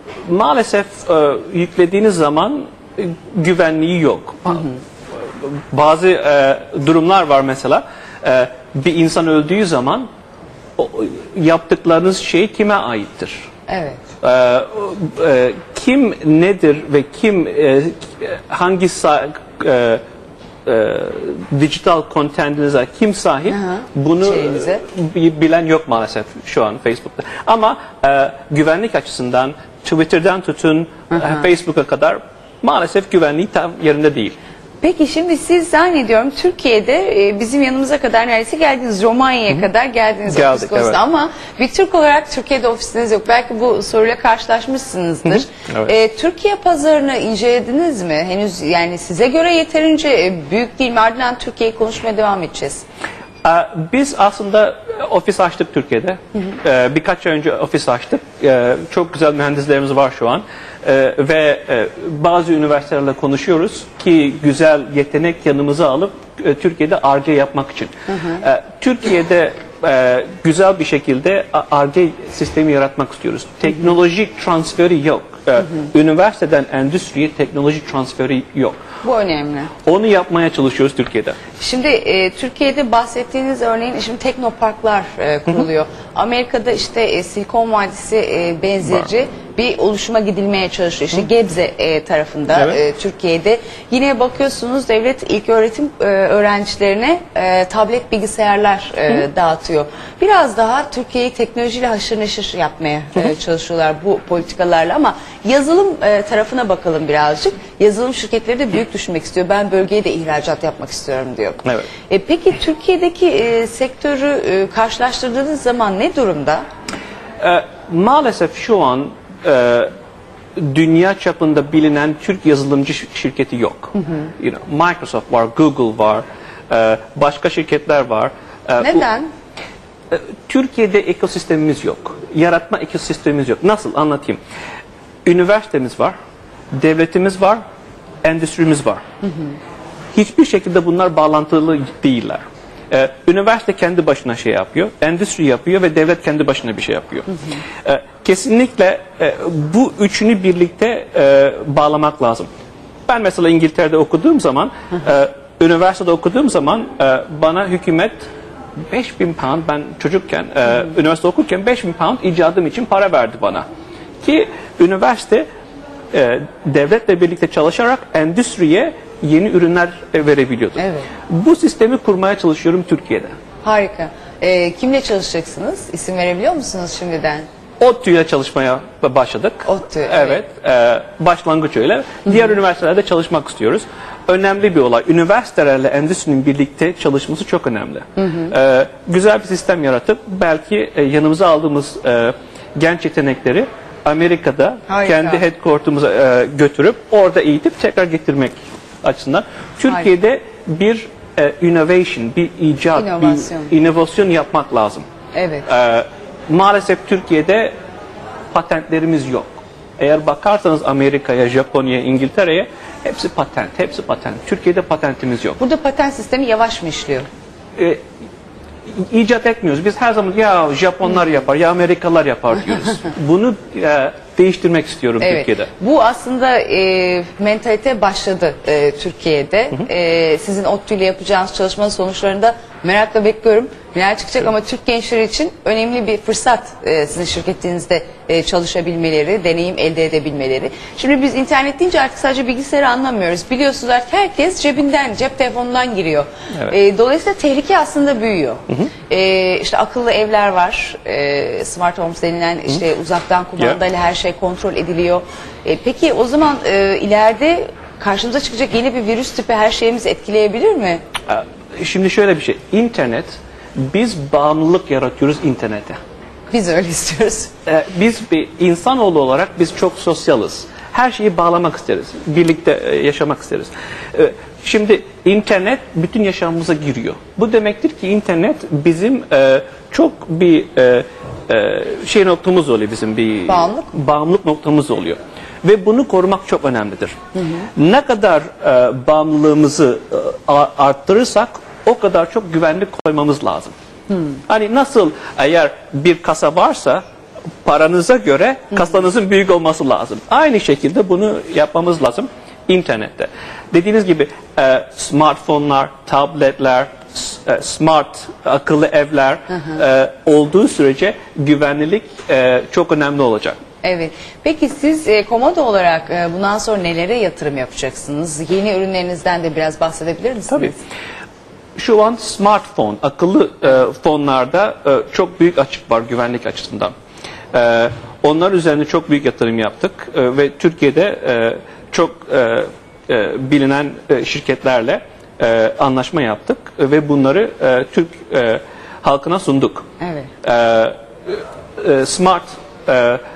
maalesef e, yüklediğiniz zaman e, güvenliği yok. Bazı e, durumlar var mesela e, bir insan öldüğü zaman o, yaptıklarınız şey kime aittir? Evet. Ee, e, kim nedir ve kim e, hangi sa- e, e, dijital contentinize kim sahip Aha, bunu şeyinize. bi- bilen yok maalesef şu an Facebook'ta. Ama e, güvenlik açısından Twitter'dan tutun e, Facebook'a kadar maalesef güvenliği tam yerinde değil. Peki şimdi siz zannediyorum Türkiye'de e, bizim yanımıza kadar neredeyse geldiniz. Romanya'ya kadar geldiniz. Geldik, ofis konusunda. evet. Ama bir Türk olarak Türkiye'de ofisiniz yok. Belki bu soruyla karşılaşmışsınızdır. Evet. E, Türkiye pazarını incelediniz mi? Henüz yani size göre yeterince e, büyük değil mi? Ardından Türkiye'yi konuşmaya devam edeceğiz. Ee, Biz aslında ofis açtık Türkiye'de. Ee, Birkaç ay önce ofis açtık. Ee, Çok güzel mühendislerimiz var şu an. Ee, Ve e, bazı üniversitelerle konuşuyoruz ki güzel yetenek yanımıza alıp e, Türkiye'de R&D yapmak için. Ee, Türkiye'de e, güzel bir şekilde R&D sistemi yaratmak istiyoruz. Teknoloji transferi yok. Ee, Üniversiteden endüstriye teknoloji transferi yok. Bu önemli. Onu yapmaya çalışıyoruz Türkiye'de. Şimdi e, Türkiye'de bahsettiğiniz örneğin şimdi teknoparklar e, kuruluyor. Amerika'da işte e, Silikon Vadisi e, benzeri Var. Bir oluşuma gidilmeye çalışıyor. İşte Gebze e, tarafında Evet. e, Türkiye'de. Yine bakıyorsunuz devlet ilk öğretim e, öğrencilerine e, tablet bilgisayarlar e, dağıtıyor. Biraz daha Türkiye'yi teknolojiyle haşır neşir yapmaya e, çalışıyorlar bu politikalarla ama yazılım e, tarafına bakalım birazcık. Yazılım şirketleri de büyük düşünmek istiyor. Ben bölgeye de ihracat yapmak istiyorum diyor. Evet. E, peki Türkiye'deki e, sektörü e, karşılaştırdığınız zaman ne durumda? Ee, maalesef şu an e, dünya çapında bilinen Türk yazılımcı şi- şirketi yok. You know, Microsoft var, Google var, e, başka şirketler var. E, bu- Neden? e, Türkiye'de ekosistemimiz yok. Yaratma ekosistemimiz yok. Nasıl anlatayım? Üniversitemiz var, devletimiz var, endüstrimiz var. Hiçbir şekilde bunlar bağlantılı değiller. Ee, üniversite kendi başına şey yapıyor, endüstri yapıyor ve devlet kendi başına bir şey yapıyor. Ee, kesinlikle e, bu üçünü birlikte e, bağlamak lazım. Ben mesela İngiltere'de okuduğum zaman, e, üniversitede okuduğum zaman e, bana hükümet 5000 pound ben çocukken, e, üniversite okurken 5000 pound icadım için para verdi bana. Ki üniversite e, devletle birlikte çalışarak endüstriye yeni ürünler verebiliyordu. Evet. Bu sistemi kurmaya çalışıyorum Türkiye'de. Harika. E, kimle çalışacaksınız? İsim verebiliyor musunuz şimdiden? ODTÜ'yle çalışmaya başladık. ODTÜ, evet. Evet. e, başlangıç öyle. Diğer üniversitelerde çalışmak istiyoruz. Önemli bir olay. Üniversitelerle endüstrinin birlikte çalışması çok önemli. E, güzel bir sistem yaratıp belki e, yanımıza aldığımız e, genç yetenekleri Amerika'da Harika. kendi headquarter'ımıza e, götürüp orada eğitip tekrar getirmek açısından. Türkiye'de bir e, innovation, bir icat, İnovasyon. bir inovasyon yapmak lazım. Evet. Ee, maalesef Türkiye'de patentlerimiz yok. Eğer bakarsanız Amerika'ya, Japonya'ya, İngiltere'ye hepsi patent, hepsi patent. Türkiye'de patentimiz yok. Burada patent sistemi yavaş mı işliyor? Ee, icat etmiyoruz. Biz her zaman ya Japonlar yapar, ya Amerikalılar yapar diyoruz. Bunu e, değiştirmek istiyorum Evet. Türkiye'de. Bu aslında e, mentalite başladı e, Türkiye'de. E, sizin ODTÜ ile yapacağınız çalışmanın sonuçlarında merakla bekliyorum. Neler çıkacak ama Türk gençleri için önemli bir fırsat e, sizin şirketinizde e, çalışabilmeleri, deneyim elde edebilmeleri. Şimdi biz internet deyince artık sadece bilgisayarı anlamıyoruz. Biliyorsunuz artık herkes cebinden, cep telefonundan giriyor. Evet. E, dolayısıyla tehlike aslında büyüyor. E, işte akıllı evler var, e, smart homes denilen işte uzaktan kumandayla her şey kontrol ediliyor. E, peki o zaman e, ileride karşımıza çıkacak yeni bir virüs tipi her şeyimizi etkileyebilir mi? Ee, Şimdi şöyle bir şey. İnternet, biz bağımlılık yaratıyoruz internete. Biz öyle istiyoruz. Ee, biz bir insanoğlu olarak biz çok sosyalız. Her şeyi bağlamak isteriz. Birlikte e, yaşamak isteriz. Ee, Şimdi internet bütün yaşamımıza giriyor. Bu demektir ki internet bizim e, çok bir e, e, şey noktamız oluyor bizim bir Bağımlılık. bağımlılık noktamız oluyor. Ve bunu korumak çok önemlidir. Ne kadar e, bağımlılığımızı e, arttırırsak o kadar çok güvenlik koymamız lazım. Hani nasıl eğer bir kasa varsa paranıza göre kasanızın büyük olması lazım. Aynı şekilde bunu yapmamız lazım internette. Dediğiniz gibi e, smartphone'lar, tabletler, e, smart akıllı evler e, olduğu sürece güvenlik e, çok önemli olacak. Evet. Peki siz e, Komodo olarak e, bundan sonra nelere yatırım yapacaksınız? Yeni ürünlerinizden de biraz bahsedebilir misiniz? Tabii. Şu an smartphone, akıllı e, fonlarda e, çok büyük açık var güvenlik açısından. E, onlar üzerine çok büyük yatırım yaptık e, ve Türkiye'de e, çok e, e, bilinen e, şirketlerle e, anlaşma yaptık ve bunları e, Türk e, halkına sunduk. Evet. E, e, smart e,